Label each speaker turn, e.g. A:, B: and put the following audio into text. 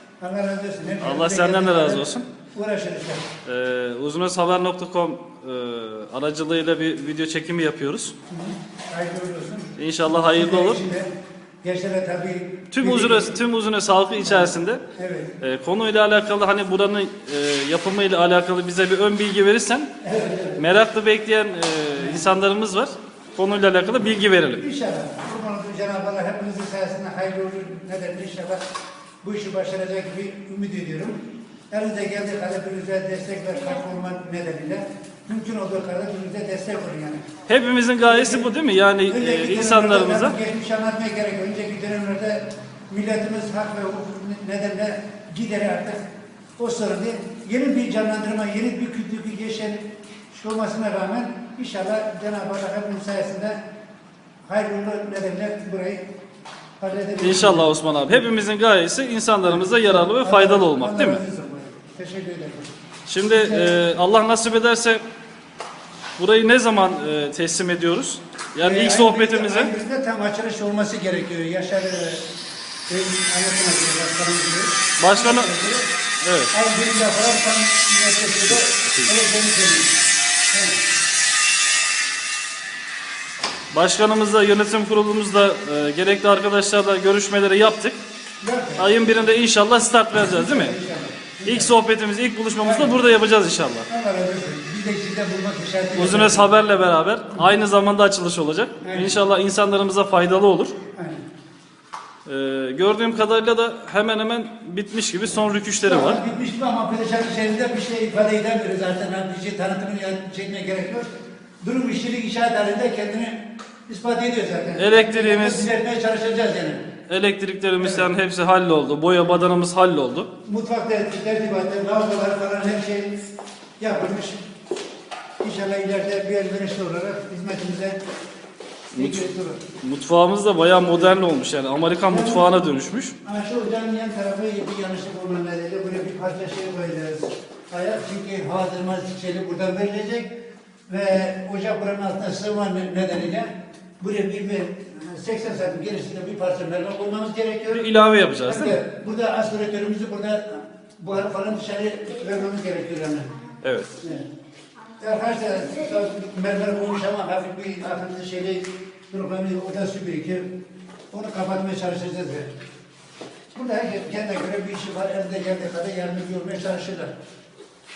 A: Allah razı olsun. Hep
B: Allah senden de razı olsun.
A: Uğraşırız.
B: E, uzunözhaber.com e, aracılığıyla bir video çekimi yapıyoruz.
A: Hayırlı uğurlu olsun.
B: İnşallah hayırlı olur.
A: Gençlere tabii.
B: Tüm Uzunöz, tüm Uzunöz halkı içerisinde
A: Evet.
B: e, konuyla alakalı hani buranın e, yapımıyla alakalı bize bir ön bilgi verirsen meraklı bekleyen e, insanlarımız var. Konuyla alakalı bilgi verelim.
A: İnşallah. Kurban olduğum Cenab-ı Allah hepinizin sayesinde hayırlı olur. Ne dedim inşallah bu işi başaracak gibi ümit ediyorum. Elinize geldiği kadar birbirinize destek ve katkı olma nedeniyle mümkün olduğu kadar birbirinize destek olun yani.
B: Hepimizin gayesi bu değil mi? Yani e,
A: Önceki
B: insanlarımıza
A: dönemlerde Geçmiş anlatmaya gerek yok. Önceki dönemlerde milletimiz hak ve hukuk nedenle gideri artık o sorun değil. Yeni bir canlandırma, yeni bir kültür geçen olmasına rağmen inşallah Cenab-ı Allah hepimiz sayesinde hayırlı nedenle burayı halledebiliriz.
B: İnşallah Osman abi. Hepimizin gayesi insanlarımıza yararlı ve faydalı olmak değil mi?
A: Teşekkür ederim.
B: Şimdi e, Allah nasip ederse burayı ne zaman e, teslim ediyoruz? Yani ilk sohbetimizi
A: ayın birinde tam açılış olması gerekiyor. Yaşar e, Bey'in anlatına göre, başkanım gibi.
B: Başkanı evet.
A: Ayın birinde falan tam üniversitede öğretmeni söyleyeyim. Evet.
B: Başkanımızla yönetim kurulumuzla e, gerekli arkadaşlarla görüşmeleri yaptık. Ayın birinde inşallah start vereceğiz değil mi? İlk sohbetimizi, ilk buluşmamızı da burada yapacağız inşallah.
A: İşareti
B: Uzunöz Haber'le beraber aynı zamanda açılış olacak. İnşallah insanlarımıza faydalı olur. Ee, gördüğüm kadarıyla da hemen hemen bitmiş gibi son rüküşleri var.
A: Bitmiş gibi ama Perişan içerisinde bir şey ifade edemiyoruz zaten. Yani bir şey tanıtımını çekmeye gerek yok. Durum işçilik inşaat halinde kendini ispat ediyor zaten.
B: Elektriğimiz-
A: Düzeltmeye çalışacağız yani.
B: Elektriklerimiz yani hepsi halloldu. Boya badanımız halloldu.
A: Mutfakta tertibatı, lavabolar falan her şey yapılmış. İnşallah ileride bir elverişli olarak hizmetimize götürür.
B: Mutfağımız da bayağı modern olmuş yani Amerikan mutfağına dönüşmüş.
A: Ha şu ocağın yan tarafı bir yanlışlık olma nedeniyle buraya bir parça şey koyacağız. Ayak çünkü havadırma şeyli buradan verilecek ve ocak buranın altına sığma ne- nedeniyle buraya bir, bir 80 santim gerisinde bir parça mermer koymamız gerekiyor.
B: Bir ilave yapacağız değil mi?
A: Evet, Burada aspiratörümüzü burada buhar falan dışarı vermemiz gerekiyor yani.
B: Evet.
A: Evet. Arkadaşlar mermer olmuş ama hafif bir akıntı şeyle problemli orada su birikir. Onu kapatmaya çalışacağız. Burada herkes kendine göre bir işi var. Elde geldiği kadar yardımcı olmaya çalışırlar.